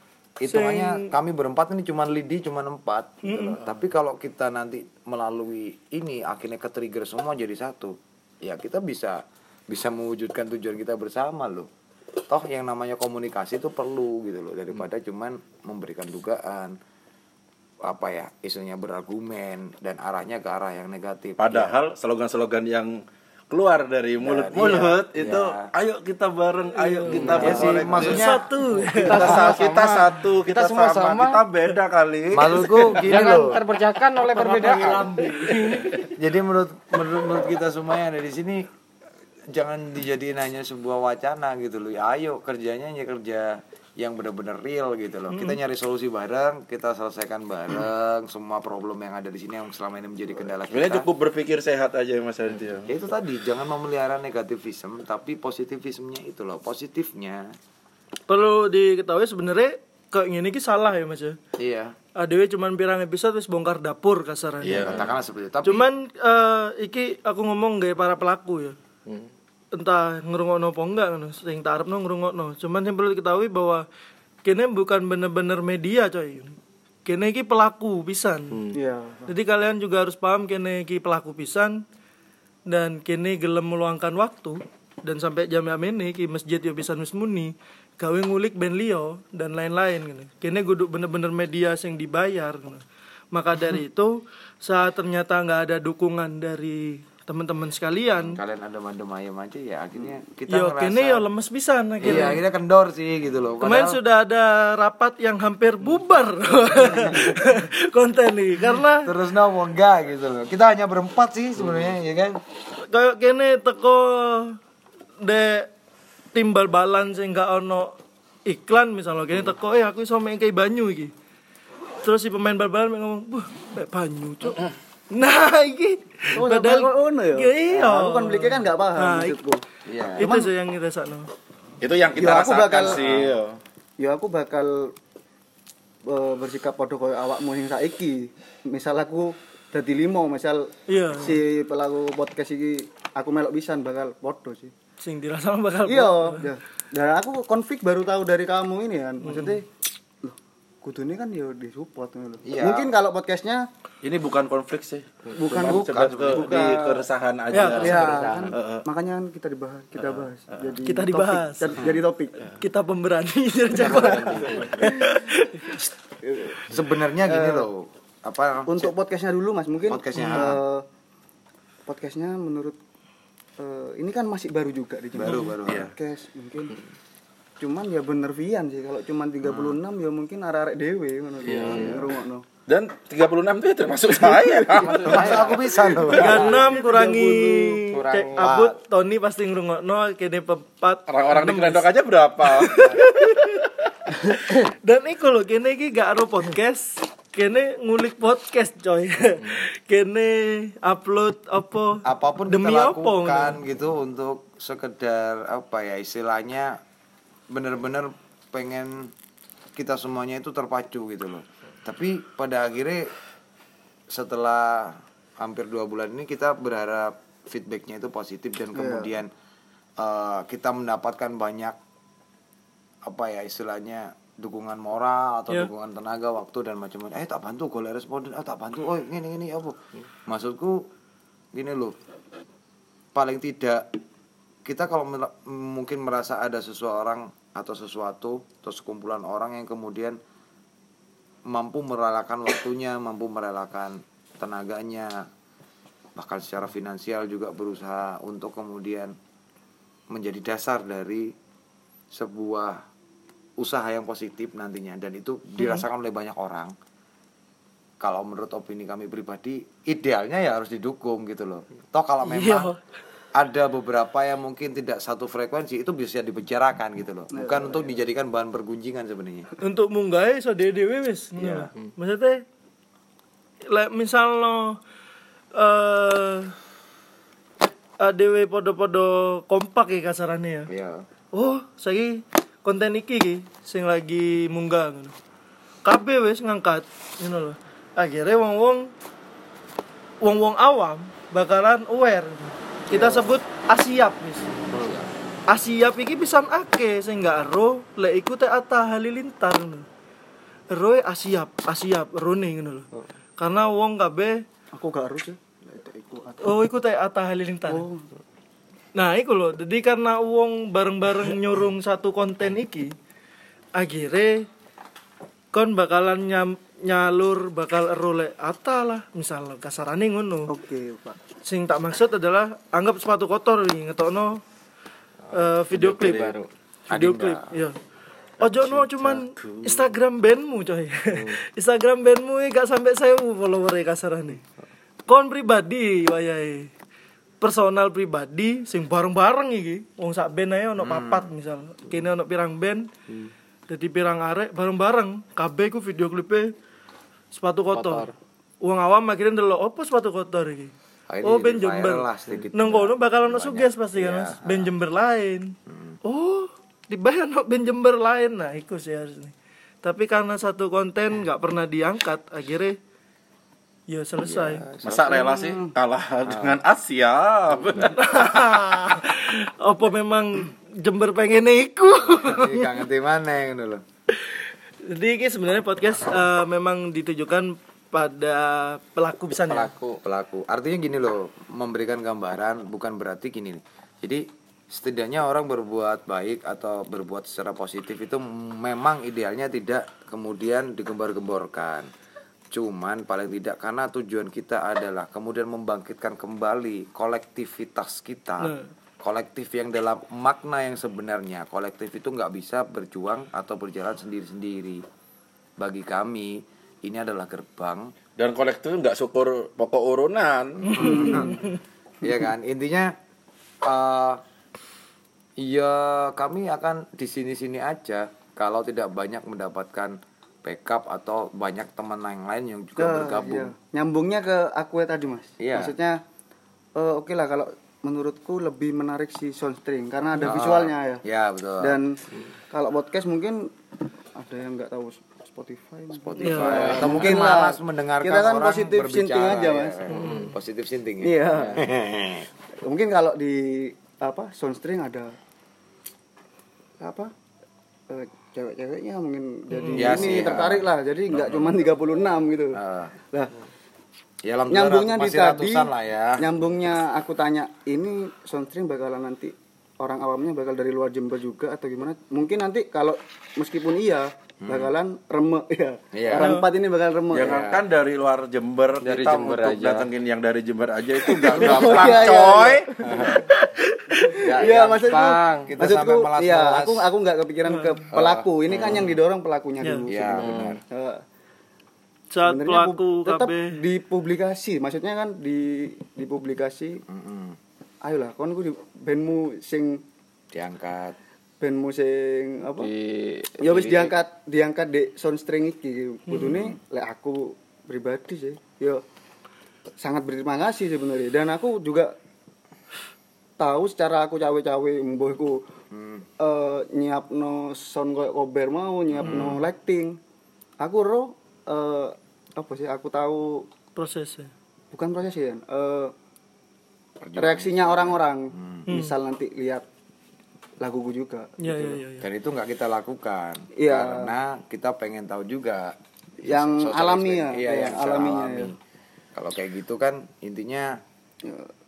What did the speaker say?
Hitungannya kami berempat ini cuman lidi cuman empat gitu loh. tapi kalau kita nanti melalui ini akhirnya ke trigger semua jadi satu ya kita bisa bisa mewujudkan tujuan kita bersama loh toh yang namanya komunikasi itu perlu gitu loh daripada cuman memberikan dugaan apa ya isunya berargumen dan arahnya ke arah yang negatif Padahal slogan-slogan yang keluar dari mulut-mulut iya, itu iya. ayo kita bareng, ayo kita Ya sih, maksudnya satu kita, sa- kita satu, kita, Kita semua sama, sama. kita beda kali. maksudku gini Jangan loh terpecahkan oleh perbedaan. Jadi menurut, menurut menurut kita semua yang ada di sini jangan dijadiin hanya sebuah wacana gitu loh. Ya, ayo kerjanya hanya kerja yang benar-benar real gitu loh. Kita nyari solusi bareng, kita selesaikan bareng semua problem yang ada di sini yang selama ini menjadi kendala Sebenarnya kita. cukup berpikir sehat aja Mas Aditya. Ya itu tadi jangan memelihara negativisme tapi positivismenya itu loh, positifnya. perlu diketahui sebenarnya kayak gini ki salah ya mas ya Iya. ADW cuman pirang episode wis bongkar dapur kasarannya Ya, katakanlah seperti itu. Tapi cuman eh, iki aku ngomong gaya para pelaku ya entah ngerungokno apa enggak ngono sing tak arepno ngrungokno cuman yang perlu diketahui bahwa kene bukan bener-bener media coy kene iki pelaku pisan Iya. jadi kalian juga harus paham kene iki pelaku pisan dan kene gelem meluangkan waktu dan sampai jam ini ki masjid yo pisan wis muni gawe ngulik ben liyo dan lain-lain gitu. Kene kudu bener-bener media sing dibayar gitu. Maka dari itu saat ternyata nggak ada dukungan dari teman-teman sekalian, kalian ada mandem ayam aja ya akhirnya kita yo ngerasa kene yo lemes pisan Iya, akhirnya. akhirnya kendor sih gitu loh. Kemarin Padahal- sudah ada rapat yang hampir bubar. Konten nih karena terus nopo enggak gitu loh. Kita hanya berempat sih sebenarnya ya kan. kayak kene teko de timbal balan sing gak ono iklan misalnya. Kene teko eh aku iso main kayak banyu iki. Terus si pemain bal-balan ngomong buh banyu cuk nah iki Oh, padahal kok ngono ya? iya Nah, aku kan beli kan nggak paham Nah, maksudku. Iya. itu sih yang kita sakno Itu yang kita Ya, aku rasakan bakal- sih. yo. Ya aku bakal eh, bersikap padha koyo awakmu sing saiki. Misal aku dadi limo, misal iya si pelaku podcast iki aku melok pisan bakal padha sih. sing dirasa bakal Iya, ya. Dan aku konflik baru tahu dari kamu ini kan. Maksudnya loh, kudune kan ya disupport ngono lho. Iya. Mungkin kalau podcastnya Ini bukan konflik sih. Bukan, Cuman bukan, ke- bukan. di keresahan aja. Ya, ya kan, makanya kan kita dibahas, kita bahas. Jadi Kita topik, dibahas. jadi, jadi topik. kita pemberani Sebenarnya gini loh. Apa Untuk podcastnya dulu Mas, mungkin Podcastnya. eh, podcastnya menurut eh, ini kan masih baru juga di Jember. Baru, baru. Iya. Podcast mungkin cuman ya bener Vian sih kalau cuman 36 ya mungkin arek-arek dewe ngono Iya, ngrungokno. Dan 36 itu ya termasuk saya. Masuk aku bisa loh. 36 kurangi Kurangi cek abut Tony pasti ngrungokno kene pepat Orang-orang di Klendok aja berapa? Dan iku lho kene iki gak aro podcast. Kene ngulik podcast coy. kene upload apa apa pun demi kita apa lakukan gitu untuk sekedar apa ya istilahnya bener-bener pengen kita semuanya itu terpacu gitu loh. Tapi pada akhirnya setelah hampir dua bulan ini kita berharap feedbacknya itu positif dan kemudian eh, kita mendapatkan banyak apa ya istilahnya dukungan moral atau Iya. dukungan tenaga waktu dan macam-macam. Eh tak bantu golek responden. Ah tak bantu. Oh ini ini apa maksudku gini loh. Paling tidak kita kalau mungkin merasa ada seseorang atau sesuatu atau sekumpulan orang yang kemudian mampu merelakan waktunya mampu merelakan tenaganya bahkan secara finansial juga berusaha untuk kemudian menjadi dasar dari sebuah usaha yang positif nantinya. Dan itu dirasakan oleh banyak orang. Kalau menurut opini kami pribadi idealnya ya harus didukung gitu loh. Toh kalau memang Iya. Ada beberapa yang mungkin tidak satu frekuensi itu bisa dibicarakan gitu loh bukan untuk dijadikan bahan pergunjingan sebenarnya untuk munggahe iso dhewe wis. Iya. Maksudnya lek misalno eh adewe podo-podo kompak ya kasarane ya. iya Oh, saiki konten iki iki sing lagi munggah ngono. Kabeh wis ngangkat ngono lho. Akhirnya wong-wong wong-wong awam bakalan aware kita sebut asiap mis asiap iki pisan ake sing gak ero. Lek iku teh Atta Halilintar ero asiap asiap rone ngono lho. Karena wong kabeh aku gak harus ya oh iku teh Atta Halilintar. Oh. Nah, iku loh. Jadi karena uang bareng-bareng nyurung satu konten iki, akhirnya kon bakalan nyam, nyalur bakal erole ata lah misal kasarane ngono. oke pak Sing tak maksud adalah anggap sepatu kotor nih ngetokno eh, video klip. baru. Video klip, iya. Ojo no cuman Instagram bandmu coy. Instagram bandmu gak sampai sewu follower kasarane. Kon pribadi wayahe. Personal pribadi sing bareng-bareng iki. Wong sak band ae ono papat misal. Kene ono pirang band. Jadi pirang arek bareng-bareng. Kabeh ku video klipe sepatu kotor. Wong awam akhirnya ndelok opo sepatu kotor iki. Ah, ini Oh, band viral Jember. lah sedikit. Nang kono bakal ono suges pasti kan, Iya. Mas. Band Jember lain. Oh, dibayar ono band Jember lain. Nah, iku sih harusnya. Tapi karena satu konten nggak pernah diangkat, akhirnya ya selesai. Masa rela sih kalah dengan Asia? Apa memang Jember pengen iku? Ini gak ngerti mana ngono lho. Jadi ini sebenarnya podcast eh, memang ditujukan pada pelaku bisa Pelaku. pelaku artinya gini loh memberikan gambaran bukan berarti gini jadi setidaknya orang berbuat baik atau berbuat secara positif itu memang idealnya tidak kemudian digembar-gemborkan cuman paling tidak karena tujuan kita adalah kemudian membangkitkan kembali kolektivitas kita Nah. Kolektif yang dalam makna yang sebenarnya kolektif itu nggak bisa berjuang atau berjalan sendiri-sendiri bagi kami ini adalah gerbang Dan kolektif nggak syukur pokok urunan. Iya kan intinya eh ya kami akan di sini-sini aja kalau tidak banyak mendapatkan backup atau banyak teman yang lain yang juga ke bergabung. iya. nyambungnya ke aku ya tadi mas Iya. maksudnya eh, oke lah kalau menurutku lebih menarik si soundstring karena ada Ah, visualnya ya Ya betul. dan kalau podcast mungkin ada yang nggak tahu Spotify Spotify Iya. atau mungkin malas mendengarkan Kita kan orang positif sinting aja, ya. Mas. Hmm, Positif sinting ya. iya mungkin kalau di apa soundstring ada apa eh, cewek-ceweknya mungkin jadi Ya ini sih, ya. tertarik lah jadi nggak cuma 36 gitu Ah. lah Ya nyambungnya di tadi lah ya. nyambungnya aku tanya ini soundstring bakalan nanti orang awamnya bakal dari luar Jember juga atau gimana mungkin nanti kalau meskipun iya bakalan remek ya Hmm. Iya. orang empat ini bakal remek Ya kan, kan dari luar Jember Dari kita Jember untuk aja. datengin yang dari Jember aja itu gak Oh, gampang iya, iya, coy. Ya, Iya ya. maksudku Bang, kita maksudku iya aku aku nggak kepikiran ke pelaku ini kan yang didorong pelakunya Iya. dulu Iya, sebenarnya. benar. Sebenarnya pelaku pu- tetap dipublikasi maksudnya kan di dipublikasi. Mm-mm. ayolah kon ku di bandmu sing Diangkat. bandmu sing apa? Di ya wis diangkat diangkat di soundstring iki. Kudune lek aku pribadi sih ya sangat berterima kasih sebenarnya. Dan aku juga tahu secara aku cawe-cawe mbuh iku eh nyiapno sound koyo kober mau nyiapno lighting. Aku ro eh apa sih aku tahu prosesnya. bukan proses ya eh reaksinya orang-orang Hmm. misal nanti lihat laguku juga Iya iya iya. iya. Dan itu nggak kita lakukan Iya. karena kita pengen tahu juga Yang alami ya, Iya, iya, yang alaminya alami. ya. Kalau kayak gitu kan intinya